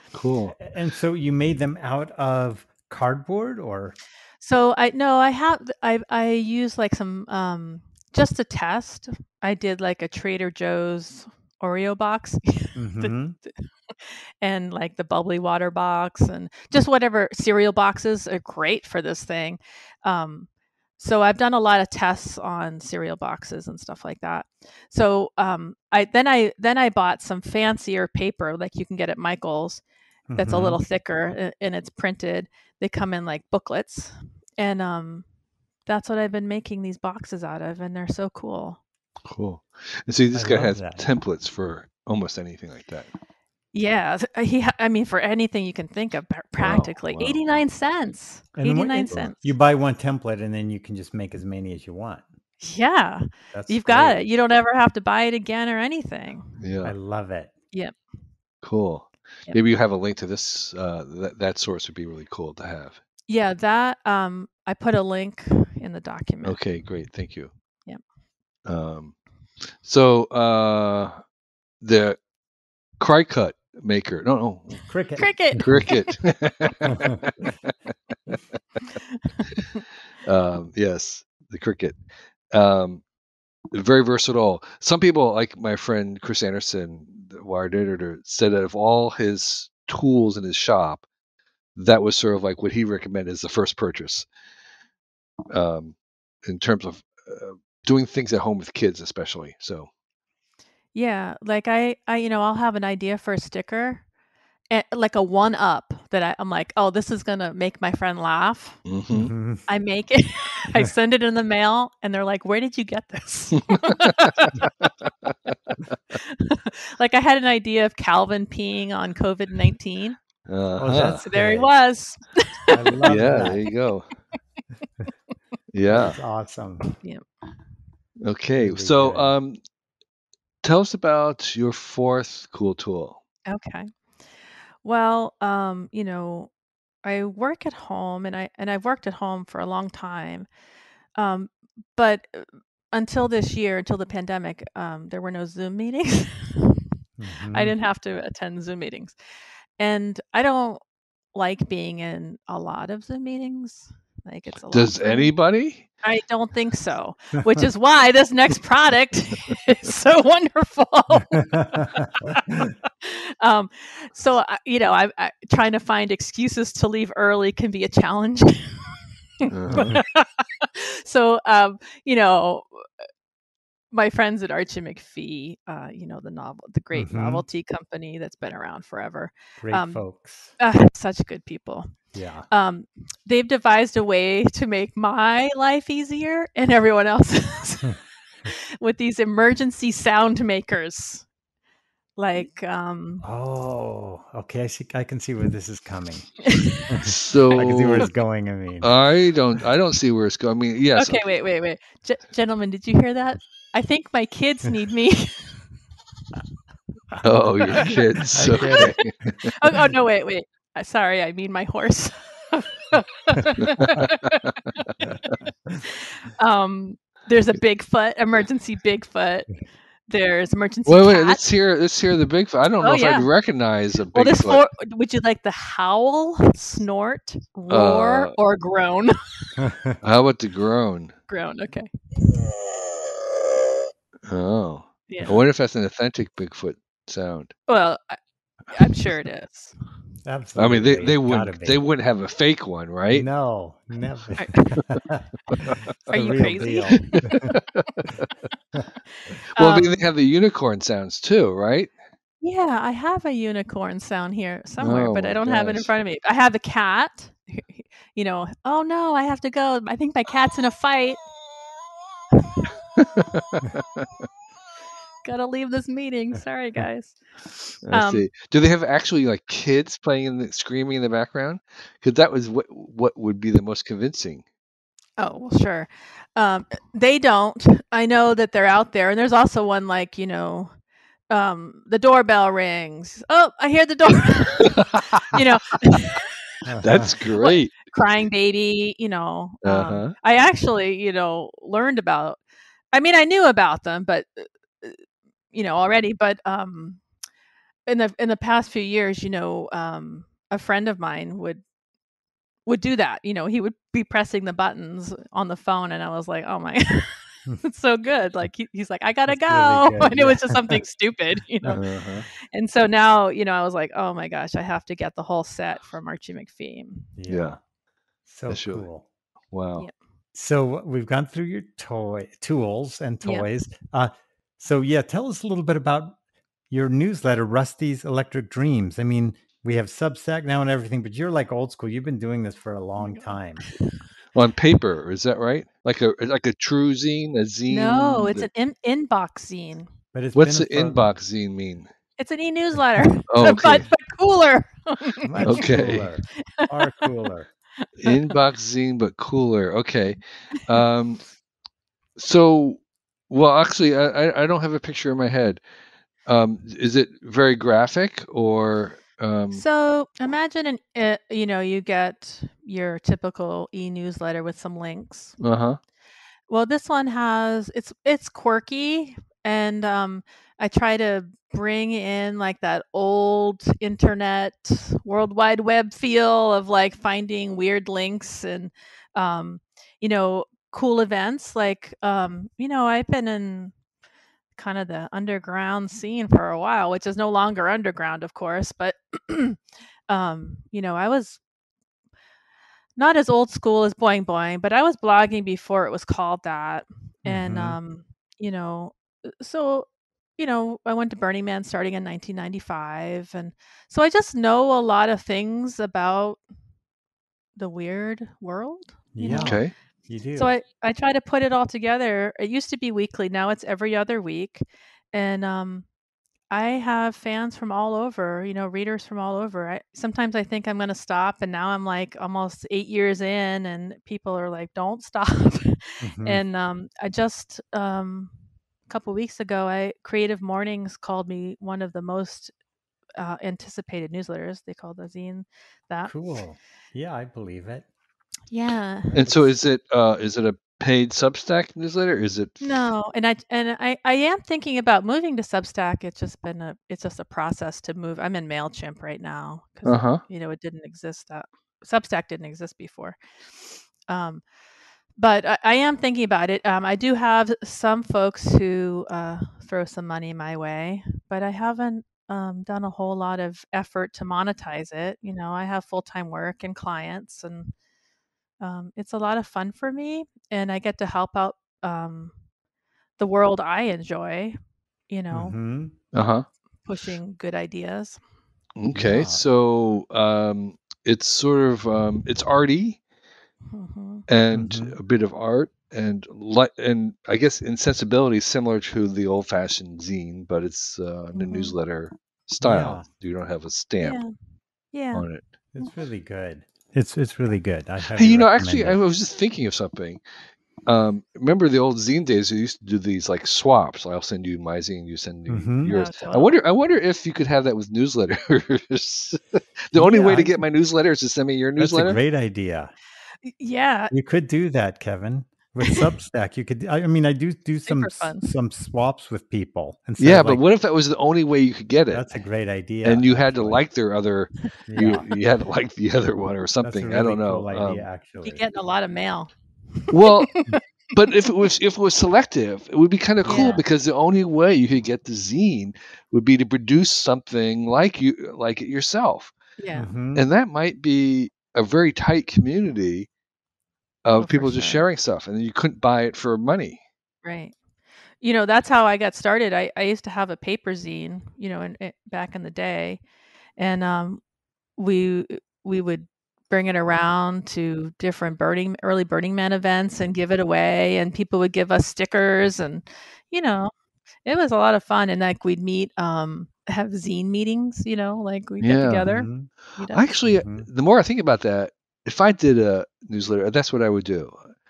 cool and so you made them out of cardboard or so i no i have i i use like some um just a test, I did like a Trader Joe's Oreo box. Mm-hmm. and like the bubbly water box and just whatever cereal boxes are great for this thing. Um, so I've done a lot of tests on cereal boxes and stuff like that. So um, I then I then I bought some fancier paper like you can get at Michaels that's mm-hmm. a little thicker and it's printed. They come in like booklets and um, that's what I've been making these boxes out of, and they're so cool. Cool. And see, this I guy has that. templates for almost anything like that. Yeah, uh, he. I mean, for anything you can think of, practically wow, wow. eighty nine cents. Eighty nine cents. You buy one template, and then you can just make as many as you want. Yeah, That's you've great. got it. You don't ever have to buy it again or anything. Yeah, I love it. Yep. Cool. Yep. Maybe you have a link to this. Uh, that that source would be really cool to have. Yeah, that um, I put a link in the document. Okay, great. Thank you. Yep. Um, so uh, the Cricut maker. No, no. Cricket. Cricket. Cricket. um, yes, the cricket. Um, very versatile. Some people, like my friend Chris Anderson, the Wired editor, said that of all his tools in his shop, that was sort of like what he recommended as the first purchase um, in terms of uh, doing things at home with kids, especially. So, yeah, like I, I, you know, I'll have an idea for a sticker, and, eh, like a one up that I, am like, oh, this is gonna make my friend laugh. Mm-hmm. mm-hmm. I make it, I send it in the mail, and they're like, where did you get this? like I had an idea of Calvin peeing on COVID nineteen. Uh-huh. so there he was. yeah, that. there you go. Yeah. That's awesome. Yeah. Okay. So um tell us about your fourth cool tool. Okay. Well, um, you know, I work at home and I and I've worked at home for a long time. Um, but uh, until this year, until the pandemic, um, there were no Zoom meetings. mm-hmm. I didn't have to attend Zoom meetings. And I don't like being in a lot of Zoom meetings. Like it's a Does anybody? I don't think so. Which is why this next product is so wonderful. um, so you know, I, I trying to find excuses to leave early can be a challenge. uh-huh. so um, you know, my friends at Archie McPhee, uh, you know, the novel, the great mm-hmm. novelty company that's been around forever. Great um, folks. Uh, such good people. Yeah. Um, they've devised a way to make my life easier and everyone else's with these emergency sound makers. Like, um, oh, okay. I see. I can see where this is coming. so I can see where it's going. I mean, I don't. I don't see where it's going. I mean, yes. Okay. Wait. Wait. Wait. G- gentlemen, did you hear that? I think my kids need me. oh, your kids. Okay. oh, oh, no, wait, wait. Sorry, I mean my horse. um, there's a Bigfoot, emergency Bigfoot. There's emergency Wait, wait. cat. Let's hear. Let's hear the Bigfoot. I don't Oh, know if yeah. I'd recognize a Well, this Bigfoot. four, would you like the howl, snort, roar, Uh, or groan? How about the groan? groan. Okay. Oh, Yeah. I wonder if that's an authentic Bigfoot sound. Well, I, I'm sure it is. I mean, they, they wouldn't they wouldn't have a fake one, right? No, never. Are you crazy? deal. Well, I mean, Um, they have the unicorn sounds too, right? Yeah, I have a unicorn sound here somewhere, Oh but I don't have it in front of me. I have a cat. You know, oh no, I have to go. I think my cat's in a fight. Gotta leave this meeting. Sorry, guys. I Um, see. Do they have actually like kids playing in the screaming in the background? Because that was what what would be the most convincing. Oh, well, sure. Um, they don't. I know that they're out there, and there's also one like you know, um, the doorbell rings. Oh, I hear the door. you know, That's great. crying baby. You know, um, Uh-huh. I actually you know learned about. I mean, I knew about them, but uh, you know already. But um, in the in the past few years, you know, um, a friend of mine would would do that. You know, he would be pressing the buttons on the phone, and I was like, "Oh my, it's so good!" Like he, he's like, "I gotta That's go," really good, and it was just something stupid, you know. Uh-huh. And so now, you know, I was like, "Oh my gosh, I have to get the whole set from Archie McPhee." Yeah. So That's really- cool. Wow. Yeah. So we've gone through your toy tools and Yeah. toys. Uh, so yeah, tell us a little bit about your newsletter, Rusty's Electric Dreams. I mean, we have Substack now and everything, but you're like old school. You've been doing this for a long time. On paper, is that right? Like a like a true zine, a zine. No, it's an in- inbox zine. But it's What's the inbox zine mean? It's an e-newsletter, Oh, but, okay. but cooler. Okay. cooler, far cooler. inbox zine, but cooler. Okay. Um, so, well, actually, I, I don't have a picture in my head. Um, is it very graphic or? Um, So imagine an uh, you know you get your typical e-newsletter with some links. uh huh. Well, this one has it's it's quirky and um I try to bring in like that old internet world wide web feel of like finding weird links and um you know cool events like um you know I've been in kind of the underground scene for a while which is no longer underground of course but um you know I was not as old school as Boing Boing, but I was blogging before it was called that. And Mhm. um, you know, uh, so you know, I went to Burning Man starting in 1995, and so I just know a lot of things about the weird world. You Yeah, know? Okay. You do. So I I try to put it all together. It used to be weekly, now it's every other week, and um, I have fans from all over, you know, readers from all over. I, sometimes I think I'm going to stop, and now I'm like almost eight years in, and people are like, "Don't stop." Mhm. and um, I just um, a couple weeks ago, I Creative Mornings called me one of the most uh, anticipated newsletters. They called the zine that. cool. Yeah, I believe it. Yeah. And so, is it uh, is it a paid Substack newsletter? Is it? No, and I and I I am thinking about moving to Substack. It's just been a it's just a process to move. I'm in Mailchimp right now because Uh huh. you know it didn't exist. That Substack didn't exist before. Um, but I, I am thinking about it. Um, I do have some folks who uh, throw some money my way, but I haven't um, done a whole lot of effort to monetize it. You know, I have full time work and clients, and um, it's a lot of fun for me, and I get to help out um, the world I enjoy. You know, Mhm. Uh huh. pushing good ideas. Okay. Yeah. So, um, it's sort of um, it's arty hmm and Mhm. a bit of art and li- and I guess in sensibility similar to the old fashioned zine, but it's uh, in a Mhm. newsletter style. You don't have a stamp Yeah, yeah. on it. It's really good. It's it's really good. I Hey, you know, actually, I was just thinking of something. Um, remember the old zine days? We used to do these like swaps. I'll send you my zine, you send me Mhm. yours. Oh, I wonder. I wonder if you could have that with newsletters. the only Yeah, way to get my newsletter is to send me your newsletter. That's a great idea. Yeah, You could do that, Kevin. With Substack, you could. I mean, I do do some some swaps with people. instead Yeah, of, but like- what if that was the only way you could get it? That's a great idea. and you had to like their other, you, Yeah, you had to like the other one or that's a something. I don't know. Cool Um, idea, actually. Be getting a lot of mail. well, but if it was if it was selective, it would be kind of cool Yeah. because the only way you could get the zine would be to produce something like you like it yourself, Yeah. Mhm. and that might be a very tight community of Oh, for people just sure. sharing stuff, and you couldn't buy it for money. Right. You know, that's how I got started. I, I used to have a paper zine, you know, in, in, back in the day, and um, we we would bring it around to different Burning early Burning Man events and give it away, and people would give us stickers, and you know, it was a lot of fun. And like we'd meet, um, have zine meetings, you know, like we Yeah. get together. Mhm. meet up. Actually, Mhm. the more I think about that, if I did a newsletter, that's what I would do.